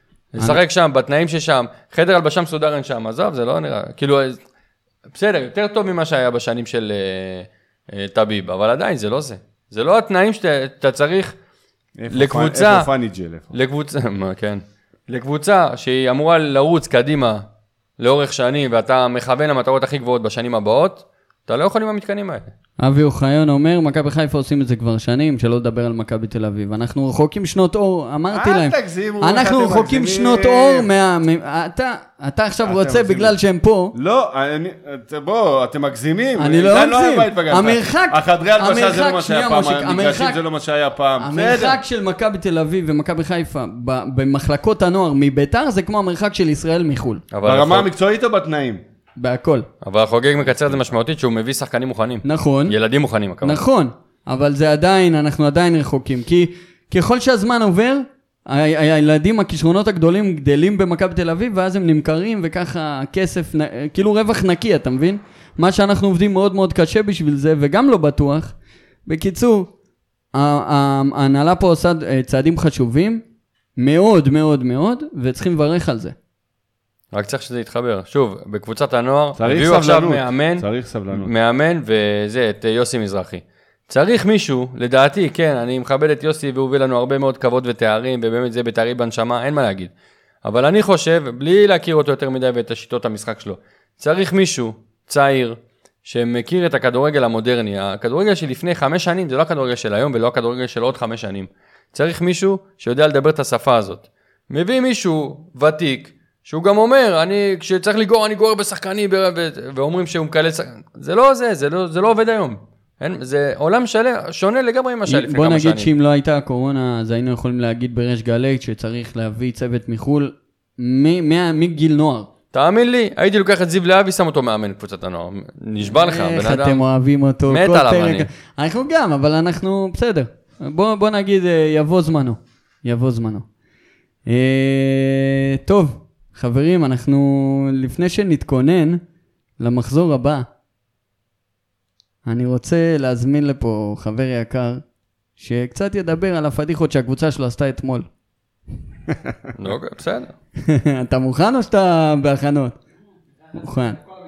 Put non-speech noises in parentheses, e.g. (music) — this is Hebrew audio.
לשחק שם, בתנאים ששם, חדר הלבשה מסודר אין שם, עזוב, זה לא נראה, כאילו, אז- בסדר, יותר טוב ממה שהיה בשנים של אה, אה, טביב, אבל עדיין זה לא זה. זה לא התנאים שאתה צריך איפה לקבוצה- איפה פאניג'ל? איפה? לקבוצה, (laughs) מה, כן. לקבוצה שהיא אמורה לרוץ קדימה לאורך שנים, ואתה מכוון למטרות הכי גבוהות בשנים הבאות, אתה לא יכול עם המתקנים האלה. אבי אוחיון אומר, מכבי חיפה עושים את זה כבר שנים, שלא לדבר על מכבי תל אביב. אנחנו רחוקים שנות אור, אמרתי אל להם. תגזימו, אנחנו אתם רחוקים מגזימים. שנות אור מה... מה- אתה, אתה עכשיו אתם רוצה מגזימים. בגלל שהם פה. לא, אני, את- בוא, אתם מגזימים. אני לא עידן היה מגזים. בבית בגן. המרחק- החדרי הלבשה זה המרחק- לא מה שהיה שנייה, פעם, מושיק, המגרשים המרחק- זה לא מה שהיה פעם. בסדר. המרחק של מכבי תל אביב ומכבי חיפה ב- במחלקות הנוער מביתר זה כמו המרחק של ישראל מחו"ל. אבל ברמה החוג- המקצועית או בתנאים? בהכל. אבל החוגג מקצר את זה משמעותית שהוא מביא שחקנים מוכנים. נכון. ילדים מוכנים, הכוונה. נכון, אבל זה עדיין, אנחנו עדיין רחוקים, כי ככל שהזמן עובר, ה- ה- הילדים, הכישרונות הגדולים גדלים במכבי תל אביב, ואז הם נמכרים, וככה כסף, נ- כאילו רווח נקי, אתה מבין? מה שאנחנו עובדים מאוד מאוד קשה בשביל זה, וגם לא בטוח. בקיצור, ה- ה- ההנהלה פה עושה אה, צעדים חשובים, מאוד מאוד מאוד, וצריכים לברך על זה. רק צריך שזה יתחבר. שוב, בקבוצת הנוער, צריך הביאו עכשיו סבלנות. מאמן, צריך סבלנות. מאמן וזה, את אה, יוסי מזרחי. צריך מישהו, לדעתי, כן, אני מכבד את יוסי והוא הביא לנו הרבה מאוד כבוד ותארים, ובאמת זה בתארי בנשמה, אין מה להגיד. אבל אני חושב, בלי להכיר אותו יותר מדי ואת השיטות המשחק שלו, צריך מישהו, צעיר, שמכיר את הכדורגל המודרני. הכדורגל שלפני חמש שנים זה לא הכדורגל של היום ולא הכדורגל של עוד חמש שנים. צריך מישהו שיודע לדבר את השפה הזאת. מביא מישהו ותיק, שהוא גם אומר, אני, כשצריך לגור, אני גורר בשחקנים, ב- ו- ואומרים שהוא מקלל שחקנים. זה לא זה, זה לא, זה לא עובד היום. אין, זה עולם שלם, שונה לגמרי ממה שהיה לפני בוא כמה נגיד שנים. שאם לא הייתה הקורונה, אז היינו יכולים להגיד בריש גלי שצריך להביא צוות מחו"ל מ- מה- מגיל נוער. תאמין לי, הייתי לוקח את זיו להבי, שם אותו מאמן קבוצת הנוער. נשבע לך, בן איך אדם. אתם אוהבים אותו. מת כל עליו פרק. אני. אנחנו גם, אבל אנחנו בסדר. בוא בוא נגיד, אה, יבוא זמנו. יבוא זמנו. אה, טוב, חברים, אנחנו, לפני שנתכונן למחזור הבא, אני רוצה להזמין לפה חבר יקר, שקצת ידבר על הפדיחות שהקבוצה שלו עשתה אתמול. נו, אוקיי, בסדר. (laughs) אתה מוכן או שאתה בהכנות? מוכן.